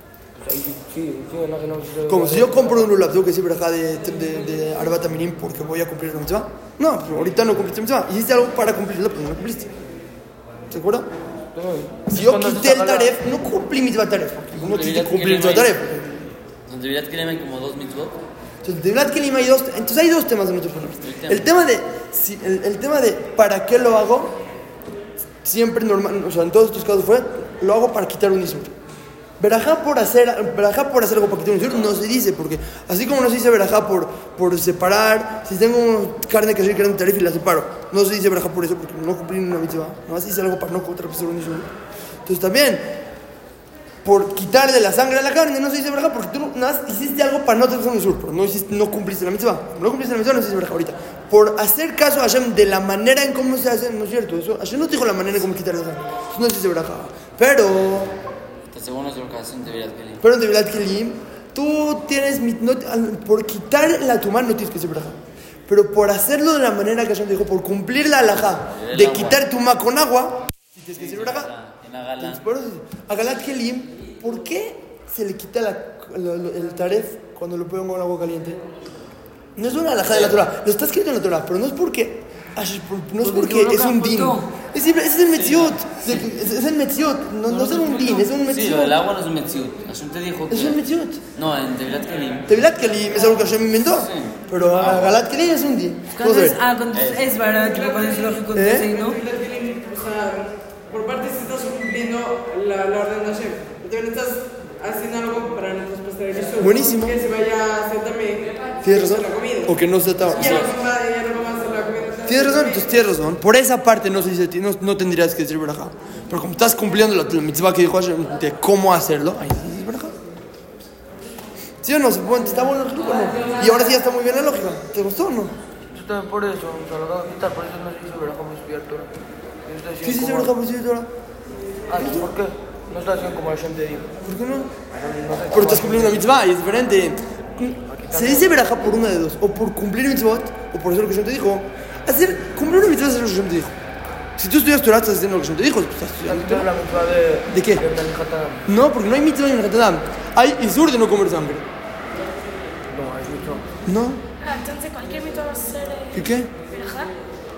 pues ahí sí, sí, no, que no, sí, Como sí, si yo compro un lulav, tengo que decir verajá de, de, de Arbat Aminim porque voy a cumplir la mitzvah. No, pero ahorita no cumpliste la mitzvah. Hiciste algo para cumplirla, pero no la cumpliste. ¿Se acuerdan? no. Si yo Cuando quité se el saca la- taref, no cumplí mitzvah taref. Porque no quise cumplir mitzvah taref. Donde debería que le hay como dos mitzvot. Entonces, de verdad que Lima hay dos. Entonces, hay dos temas en nuestros programas. El tema de. si- el, el tema de para qué lo hago, siempre normal. O sea, en todos estos casos fue. Lo hago para quitar un isur. Verajá por hacer, verajá por hacer algo para quitar un isur no se dice, porque así como no se dice verajá por, por separar, si tengo carne que hacer carne de tarif y la separo, no se dice verajá por eso, porque no cumplí una mitzvah, no se dice algo para no contrapisar un isur. Entonces también, por quitarle la sangre a la carne, no se dice verja, porque tú no- nada más hiciste algo para no tener sangre sur, pero no, hiciste, no cumpliste la mitzvah. Como No cumpliste la mitzvah, no se dice verja ahorita. Por hacer caso a Hashem de la manera en cómo se hace, no es cierto. Eso, Hashem no te dijo la manera en cómo quitar la sangre. Eso no se dice verja. Pero, Hasta según nuestra ocasión debería que le pero en Devilat Kelim, tú tienes, mit- no te- al- por quitar la tumán no tienes que decir verja. Pero por hacerlo de la manera que Hashem dijo, por cumplir la halajá, El de agua. quitar tumá con agua, sí tienes que decir verja. En la gala. Por eso, a Galat Kelim, ¿por qué se le quita la- lo- lo- el taref cuando lo ponen con agua caliente? No es una alhaja de la Torah, lo está escrito en la Torah, pero no es porque, Ash- no es, porque es un din. Es, simple- es el metziot, es, es el metziot, no, no es un din, es un Sí, lo del metziot. agua no es un metziut. Hashem te dijo que... Es un metziot. No, en Tevilat Kelim. Tevilat Kelim es algo que Hashem inventó, Sí. pero a Galat Kelim es un din. Vamos a Entonces, ver. ah, entonces es verdad, tipo, cuando es lógico, ¿Eh? entonces, ¿no? O sea, por parte si estás cumpliendo la, la orden de Hashem, pero también estás haciendo algo para nuestros posteriores. Buenísimo. Que se vaya a hacer también. Tienes razón, La comida. o que no se ataba. Ya no vamos a- ya no vamos a hacer la comida. entonces, Tienes razón, también. entonces tienes razón. Por esa parte no, se dice, no, no tendrías que decir verajá. Pero como estás cumpliendo la, la mitzvah que dijo Hashem de cómo hacerlo, ahí sí dices verajá. ¿Sí o no? ¿Se puede- ¿Está bueno el truco o no? Y ahora sí ya está muy bien la lógica. ¿Te gustó o no? Yo también por eso, o sea, lo acabo de quitar, por eso no se hizo verajá muy cierto. ¿Qué es ese verajá por cierto Pues ahora? Ah, ¿sí? ¿por qué? No está haciendo como la gente dijo. ¿Por qué no? No sé, Pero estás cumpliendo una mitzvah y es diferente. Se dice verajá por una de dos. O por cumplir mitzvot, o por hacer lo que Hashem te dijo. Hacer, cumplir una mitzvah es hacer lo que Hashem te dijo. Si tú estudias Torah, estás haciendo lo que Hashem te dijo. Estás la estudiando mitad Torah. de la mitad de... ¿De qué? De Manhattan. No, porque no hay mitzvah en Hatadam. Hay isur de no comer sangre. No, es mucho. No, Ah, entonces cualquier mito va a ser ¿qué eh, qué? verajá,